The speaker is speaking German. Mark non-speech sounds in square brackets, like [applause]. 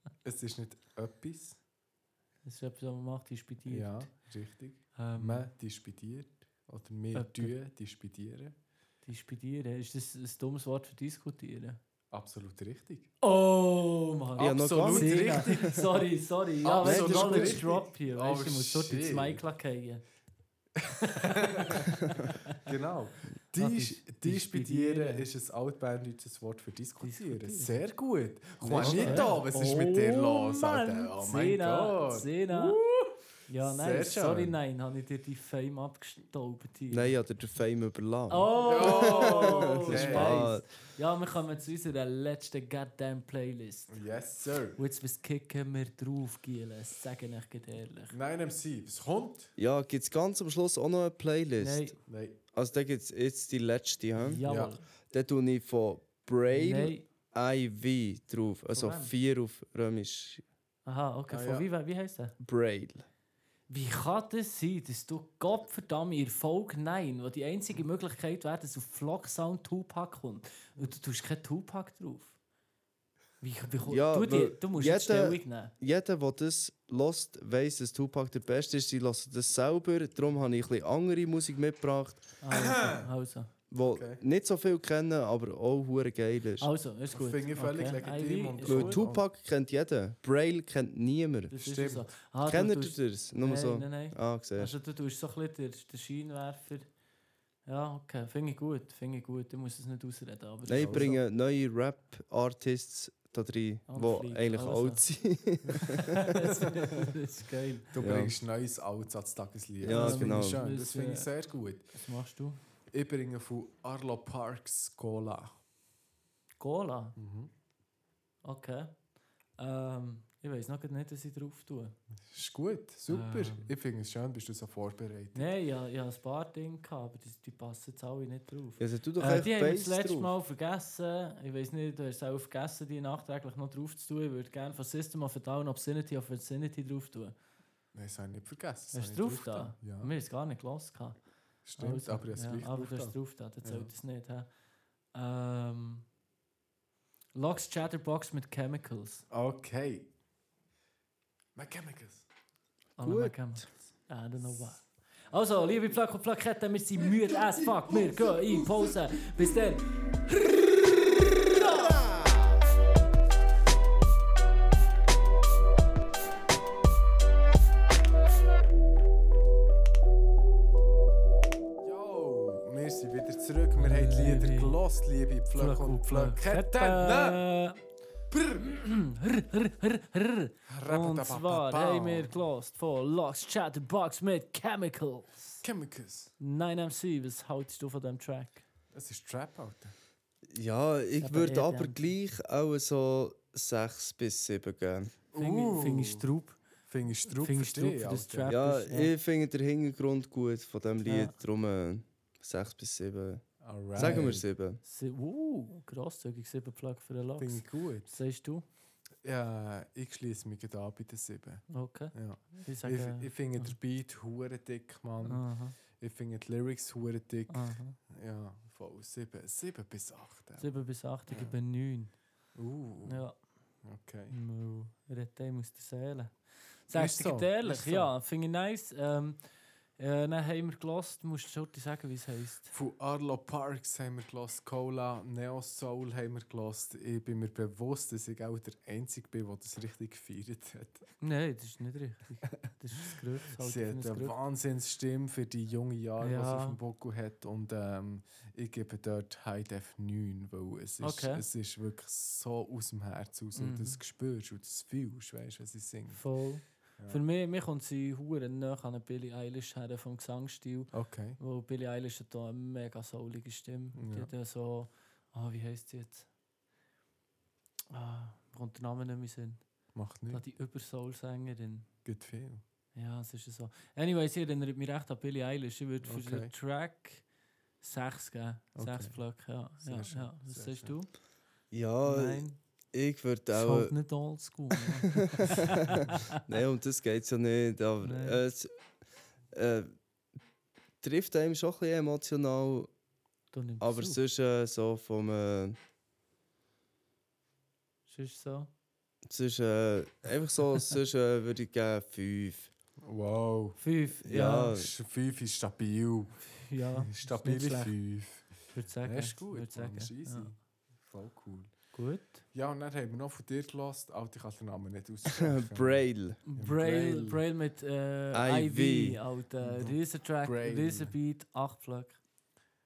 es ist nicht etwas. Das ist etwas, was man macht, dispidiert. Ja, richtig. Ähm, Man dispitiert. Oder wir Jemand. tun dispitieren. Disputieren, ist das ein dummes Wort für diskutieren? Absolut richtig. Oh Mann, Ja, noch Absolut ganz- Sina. richtig. [laughs] Sorry, sorry. Ja, weißt Absolut du, Knowledge richtig. Drop hier. Weißt du, Oh, ich muss schon ins shit. Mic gehen. [laughs] Ah, Genau. Dis dis- dispitieren dispitieren. ist ein altberndeutsches Wort für diskutieren. Diskutieren. Sehr gut. Weißt du, Juanito, äh? was ist mit dir Oh, los? Alter? Mann. Oh mein Sina, Gott. Sina. Ja, nein, Sehr sorry, schön. nein, habe ich dir die Fame abgestaubt hier. Nein, ich habe den Fame [laughs] überlassen. Oh, Okay. Spaß. Ja, wir kommen zu unserer letzten goddamn Playlist. Yes, sir. Und jetzt was kicken wir drauf, Gieles. Sagen euch gerade ehrlich. Nein, MC, was kommt? Ja, gibt es ganz am Schluss auch noch eine Playlist? Nein, Nein. Also, da gibt es jetzt die letzte. Ja? Hm? jawohl. Dann tue ich von Braille Nein. IV drauf. Also Von wem? vier auf Römisch. Aha, okay. Ah, Von ja. wie, wie heisst er? Braille. Wie kann das sein, dass du Gottverdammt in Folge 9, wo die einzige Möglichkeit wäre, dass auf Flock Sound Tupac kommt, und du tust keinen Tupac drauf? Wie, wie, Ja, du, weil die, du musst jetzt jeder- Stellung nehmen. Jeder, der das lost, weiß, dass Tupac der Beste ist. Sie lassen das selber. Darum habe ich ein bisschen andere Musik mitgebracht, Also, also. die Okay. nicht so viel kennen, aber auch hure geil ist. Also, ist gut. Finde ich völlig legitim Ivy und ist cool. Weil gut. Tupac kennt jeder. Braille kennt niemand. Das ist Stimmt. so. Ah, du Kennt ihr tust- das? Nur nein, so. Nein, nein. Ah, gesehen. Also, du tust so ein bisschen den, den Scheinwerfer. Ja, okay. Finde ich gut. Finde ich gut. Ich muss es nicht ausreden. Aber Nein, ich bringe neue Rap-Artists da rein, Oh, die fliegt alles eigentlich alt ab. sind. [laughs] das [laughs] ist geil. Du Ja. bringst neues Alts ans Tageslicht. Ja, das genau. finde ich schön. Das, Das finde ich äh, sehr gut. Was machst du? Ich bringe von Arlo Parks Cola. Cola? Mhm. Okay. Ähm, ich weiß noch grad nicht, was ich drauf tue. Ist gut, super. Ähm. Ich finde es schön, bist du so vorbereitet. Nein, ja, ich hatte ein paar Dinge, gehabt, aber die, die passen jetzt alle nicht drauf. Also, du doch Äh, die echt haben wir das Bass letzte drauf. Mal vergessen. Ich weiß nicht, du hast auch vergessen, die nachträglich noch drauf zu tun. Ich würde gerne von System of a Down Obscenity of Obscenity drauf tun. Nein, das habe ich nicht vergessen. das Hast du habe ich drauf da? Ja, Wir haben es gar nicht gehört. gehabt. stimmt, Also, aber ich habe es ja, Aber du gleich hast drauf da. drauf da, dann zählt Ja. es nicht. hä? Ähm, Locks Chatterbox mit Chemicals. Okay. My Chemicals. Oh, no, Gut. Chemicals. I don't know why. Also, liebe Plak und Plaketten, wir sind müde as fuck. Wir gehen in Pause. Bis dann. Yo, wir sind wieder zurück. Wir haben die Lieder Liebe gelost, liebe Pflöck und ne? Pflöcketten. Plaketten. Und zwar haben wir gelost von Locks Chatterbox mit Chemicals. Chemicals. Nein, MC, was hältst du von diesem Track? Es ist Trap, Alter. Ja, ich Aber würde eher aber Tempo. gleich auch so 6 bis 7 geben. Finde ich- finde ich Uh. Strupp. Finde ich Strupp Finde ich für dich, Strupp für das Alter. Trap. Ja, ist- ja. ich finde den Hintergrund gut von diesem Lied. Ja. Darum äh, 6 bis 7. Alright. Sagen wir 7. Sie- Uh, grosszügig, sieben Plug für den Finde Locks. ich gut. Was sagst du? Ja, ich schließe mich gerade an bei den sieben. Okay. Ja. Ich Ich, sage. ich finde den Beat hure dick, Mann. aha, Ich finde die Lyrics hure dick. aha. Ja, voll. Sieben, sieben bis acht. ja. Sieben bis acht, ich gebe neun. Uh, Ja, okay. Mu. Retem aus der Seele. Sagst du so, dir ehrlich? ist so. Ja, finde ich nice. Ähm, äh, dann haben wir gelost, du musst schon sagen, wie es heisst. Von Arlo Parks haben wir gelost, Cola, Neo Soul haben wir gelost. Ich bin mir bewusst, dass ich auch der Einzige bin, der das richtig gefeiert hat. Nein, das ist nicht richtig. Das ist das Gerücht. das halte [laughs] Sie ich für Halt ein hat eine Gerücht. Wahnsinnsstimme für die jungen Jahre, die Ja. sie auf dem Buckel hat. Und ähm, ich gebe dort High Def 9, weil es ist, Okay. es ist wirklich so aus dem Herz raus. Mhm. Und das spürst und das fühlst, weißt du, was ich singe. Voll. Ja. Für mich, mir kommt sie Huren nach an eine Billie Eilish her vom Gesangsstil. Okay. Wo Billie Eilish hat da eine mega soulige Stimme. Die Ja. hat ja so, ah, wie heisst sie jetzt? Ah, mir kommt der Name nicht mehr in den Sinn. Macht Da nichts. die Übersoul-Sängerin. Geht viel. Ja, es ist ja so. Anyway, sie erinnert mich recht an Billie Eilish. Ich würde für Okay. den Track 6 geben. 6 Okay. Blöcke, ja. Sehr ja, schön, ja. Was sehr sagst schön. Oh, du? Ja, Nein, ich würde das ist auch. halt nicht oldschool. ne? Mann. Nein, um das geht es ja nicht. Aber Nein. äh, es äh, trifft einem schon ein bisschen emotional. [laughs] Du nimmst Aber es auf. sonst äh, so vom. Äh, Sonst so. sonst, äh, einfach so, sonst äh, würde ich geben 5. Wow. 5, Ja. ja. Sch- Fünf ist stabil. Ja, Stabile fünf. würde Das sagen. ist gut. würd Mann, sagen. ist easy. Ja. Voll cool. Gut. Ja, und dann haben wir noch von dir gelost. Alter, ich kann den [laughs] Namen nicht aussprechen. Braille. Braille, Braille. Braille mit äh, IV. IV, alter. Br- Riesen eh, Track, Braille. riesen Beat, 8 Blöcke.